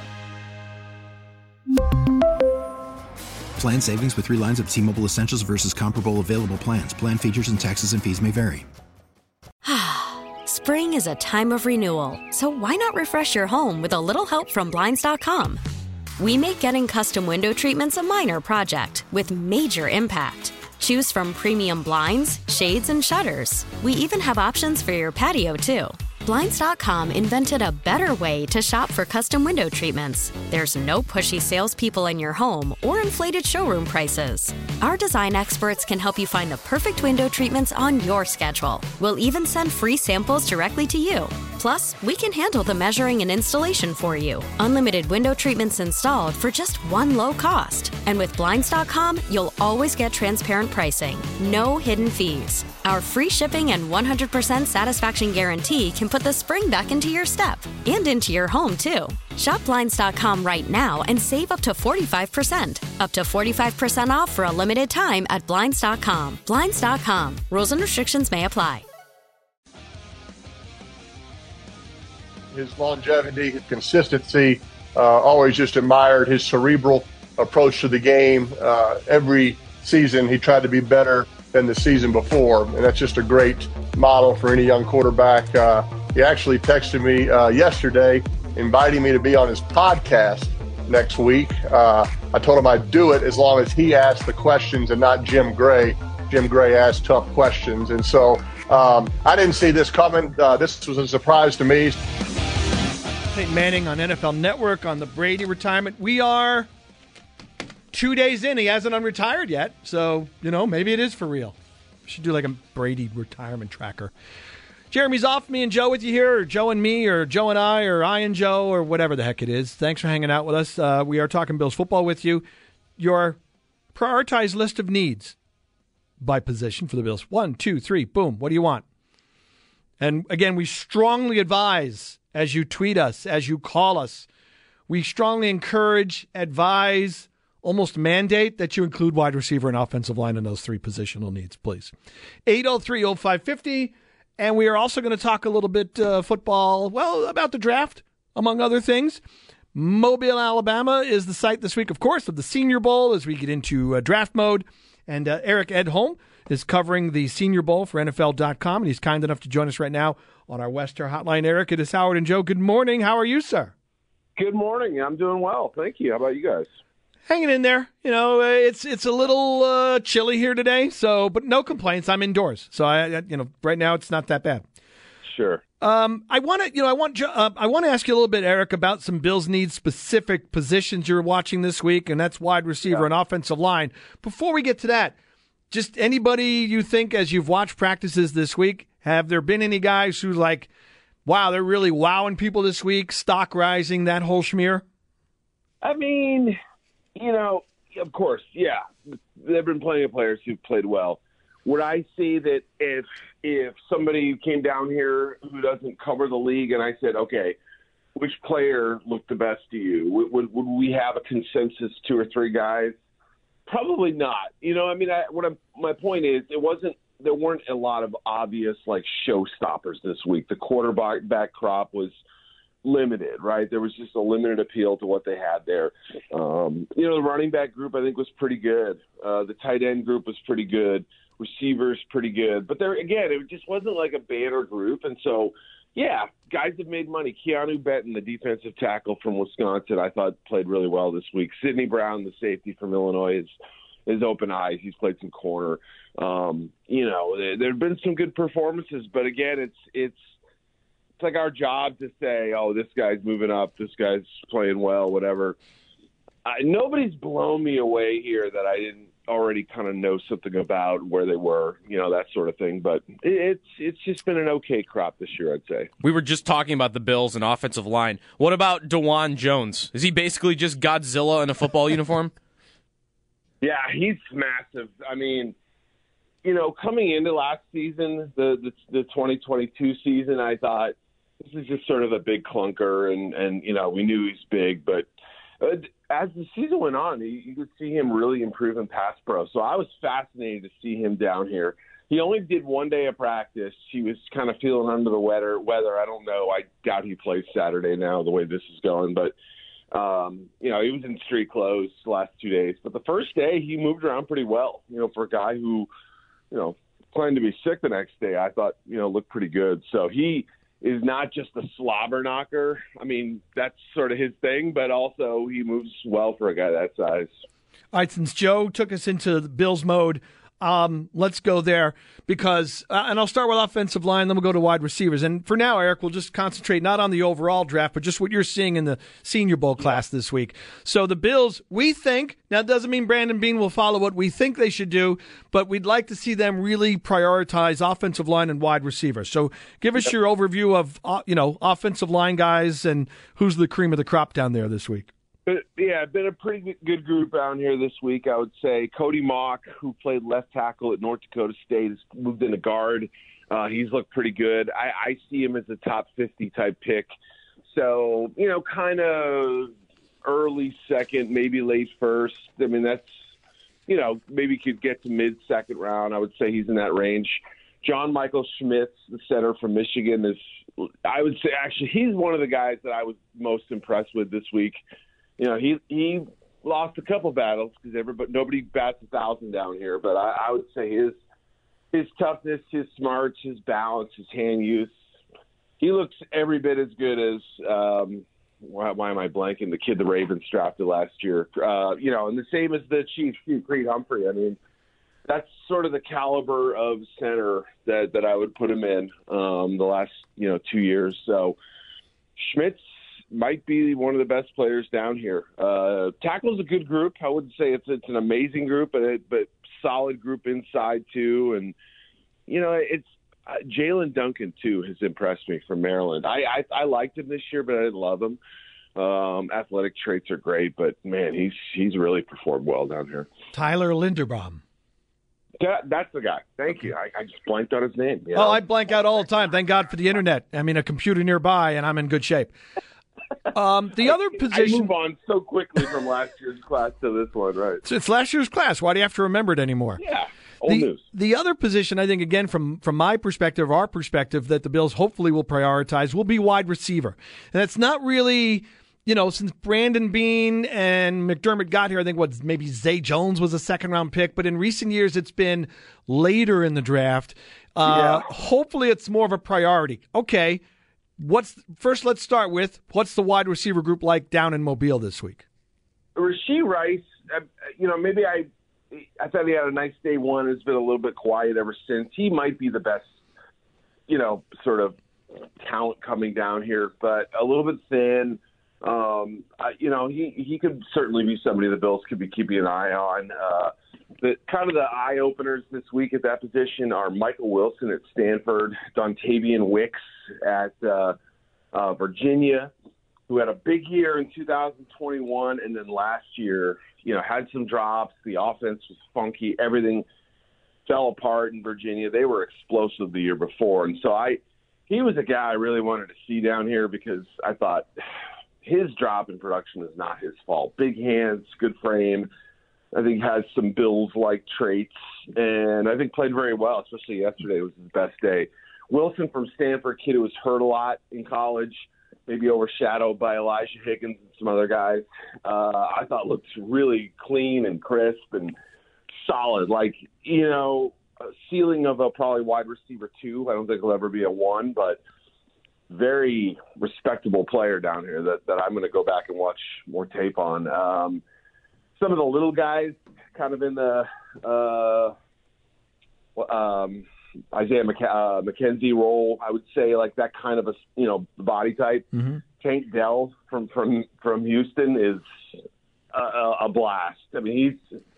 Plan savings with 3 lines of T-Mobile Essentials versus comparable available plans. Plan features and taxes and fees may vary. Spring is a time of renewal, so why not refresh your home with a little help from blinds.com? We make getting custom window treatments a minor project with major impact. Choose from premium blinds, shades, and shutters. We even have options for your patio, too. Blinds.com invented a better way to shop for custom window treatments. There's no pushy salespeople in your home or inflated showroom prices. Our design experts can help you find the perfect window treatments on your schedule. We'll even send free samples directly to you. Plus, we can handle the measuring and installation for you. Unlimited window treatments installed for just one low cost. And with Blinds.com, you'll always get transparent pricing, no hidden fees. Our free shipping and 100% satisfaction guarantee can put the spring back into your step and into your home, too. Shop Blinds.com right now and save up to 45%. Up to 45% off for a limited time at Blinds.com. Blinds.com. Rules and restrictions may apply. his longevity, his consistency. Uh, always just admired his cerebral approach to the game. Uh, every season, he tried to be better than the season before, and that's just a great model for any young quarterback. Uh, he actually texted me uh, yesterday, inviting me to be on his podcast next week. Uh, I told him I'd do it as long as he asked the questions and not Jim Gray. Jim Gray asked tough questions, and so um, I didn't see this coming. Uh, this was a surprise to me. Peyton Manning on NFL Network on the Brady retirement. We are two days in. He hasn't unretired yet, so you know maybe it is for real. We should do like a Brady retirement tracker. Jeremy's off. Me and Joe with you here, or Joe and me, or Joe and I, or I and Joe, or whatever the heck it is. Thanks for hanging out with us. Uh, we are talking Bills football with you. Your prioritized list of needs by position for the Bills. One, two, three, boom. What do you want? And again, we strongly advise as you tweet us, as you call us. We strongly encourage, advise, almost mandate that you include wide receiver and offensive line in those three positional needs, please. 803 0550. And we are also going to talk a little bit uh, football, well, about the draft, among other things. Mobile, Alabama is the site this week, of course, of the Senior Bowl as we get into uh, draft mode. And uh, Eric Edholm is covering the Senior Bowl for NFL.com, and he's kind enough to join us right now on our West Herr Hotline. Eric, it is Howard and Joe. Good morning. How are you, sir? Good morning. I'm doing well. Thank you. How about you guys? Hanging in there. You know, uh, it's it's a little uh, chilly here today, so but no complaints. I'm indoors, so I, you know right now it's not that bad. Sure. Um, I want to, you know, I want, uh, I want to ask you a little bit, Eric, about some Bills need specific positions you're watching this week, and that's wide receiver yeah. and offensive line. Before we get to that, just anybody you think as you've watched practices this week, have there been any guys who like, wow, they're really wowing people this week, stock rising, that whole schmear? I mean, you know, of course, yeah, there have been plenty of players who've played well. Would I say that if if somebody came down here who doesn't cover the league and I said, okay, which player looked the best to you? Would, would, would we have a consensus, two or three guys? Probably not. You know, I mean, I, what I'm, my point is, it wasn't. There weren't a lot of obvious like showstoppers this week. The quarterback back crop was limited, right? There was just a limited appeal to what they had there. Um, you know, the running back group I think was pretty good. Uh, the tight end group was pretty good receivers pretty good. But there again, it just wasn't like a banner group, and so yeah, guys have made money. Keanu Benton, the defensive tackle from Wisconsin, I thought played really well this week. Sidney Brown, the safety from Illinois, is is open eyes. He's played some corner. Um, you know, there, there have been some good performances, but again, it's it's it's like our job to say, oh, this guy's moving up, this guy's playing well, whatever. I, nobody's blown me away here that I didn't already kind of know something about where they were, you know, that sort of thing. But it's it's just been an okay crop this year, I'd say. We were just talking about the Bills and offensive line. What about Dawand Jones? Is he basically just Godzilla in a football uniform? Yeah, he's massive. I mean, you know, coming into last season, the, the the 2022 season, I thought this is just sort of a big clunker, and and you know, we knew he's big, but uh, as the season went on, you, you could see him really improve in pass pro. So I was fascinated to see him down here. He only did one day of practice. He was kind of feeling under the weather. Weather, I don't know. I doubt he plays Saturday now, the way this is going, but um, you know, he was in street clothes the last two days, but the first day he moved around pretty well. You know, for a guy who, you know, planned to be sick the next day, I thought you know looked pretty good. So he is not just a slobber knocker. I mean, that's sort of his thing, but also he moves well for a guy that size. All right, since Joe took us into the Bills mode, um, let's go there because, uh, and I'll start with offensive line, then we'll go to wide receivers. And for now, Eric, we'll just concentrate not on the overall draft, but just what you're seeing in the Senior Bowl class this week. So the Bills, we think, now it doesn't mean Brandon Beane will follow what we think they should do, but we'd like to see them really prioritize offensive line and wide receivers. So give us your overview of, uh, you know, offensive line guys and who's the cream of the crop down there this week. But yeah, been a pretty good group down here this week. I would say Cody Mauch, who played left tackle at North Dakota State, has moved into guard. Uh, he's looked pretty good. I, I see him as a top 50 type pick. So, you know, kind of early second, maybe late first. I mean, that's, you know, maybe could get to mid second round. I would say he's in that range. John Michael Schmitz, the center from Michigan, is, I would say, actually, he's one of the guys that I was most impressed with this week you know, he he lost a couple battles because everybody nobody bats a thousand down here. But I, I would say his his toughness, his smarts, his balance, his hand use, he looks every bit as good as um, why, why am I blanking? The kid the Ravens drafted last year. Uh, you know, and the same as the Chiefs, Creed Humphrey. I mean, that's sort of the caliber of center that that I would put him in um, the last you know two years. So Schmitz might be one of the best players down here. Uh, tackle's a good group. I wouldn't say it's it's an amazing group, but it, but solid group inside too. And you know, it's uh, Jaelyn Duncan too has impressed me from Maryland. I, I I liked him this year, but I didn't love him. Um, athletic traits are great, but man, he's he's really performed well down here. Tyler Linderbaum. That, that's the guy. Thank you. I, I just blanked out his name. You know? Oh, I blank out all the time. Thank God for the internet. I mean, a computer nearby, and I'm in good shape. Um, the other position. I move on so quickly from last year's class to this one, right? So it's last year's class. Why do you have to remember it anymore? Yeah. Old the, news. the other position, I think, again, from from my perspective, our perspective, that the Bills hopefully will prioritize will be wide receiver, and it's not really you know, since Brandon Beane and McDermott got here, I think what maybe Zay Jones was a second round pick, but in recent years it's been later in the draft. Uh, yeah. Hopefully, it's more of a priority. Okay, What's first? Let's start with what's the wide receiver group like down in Mobile this week? Rashee Rice, uh, you know, maybe I I thought he had a nice day one. It's been a little bit quiet ever since. He might be the best, you know, sort of talent coming down here, but a little bit thin. Um, I, you know, he he could certainly be somebody the Bills could be keeping an eye on. Uh, the kind of the eye openers this week at that position are Michael Wilson at Stanford, Dontayvion Wicks at uh, uh, Virginia, who had a big year in 2021, and then last year, you know, had some drops. The offense was funky. Everything fell apart in Virginia. They were explosive the year before, and so I, he was a guy I really wanted to see down here because I thought his drop in production is not his fault. Big hands, good frame I think has some Bills like traits, and I think played very well, especially yesterday was his best day. Wilson from Stanford, kid who was hurt a lot in college, maybe overshadowed by Elijah Higgins and some other guys. Uh, I thought looked really clean and crisp and solid. Like you know, ceiling of a probably wide receiver two. I don't think he'll ever be a one, but very respectable player down here that that I'm going to go back and watch more tape on. Um, some of the little guys kind of in the uh, um, Isaiah McK- uh, McKenzie role. I would say like that kind of a you know body type. Mm-hmm. Tank Dell from from from Houston is a, a blast. I mean he's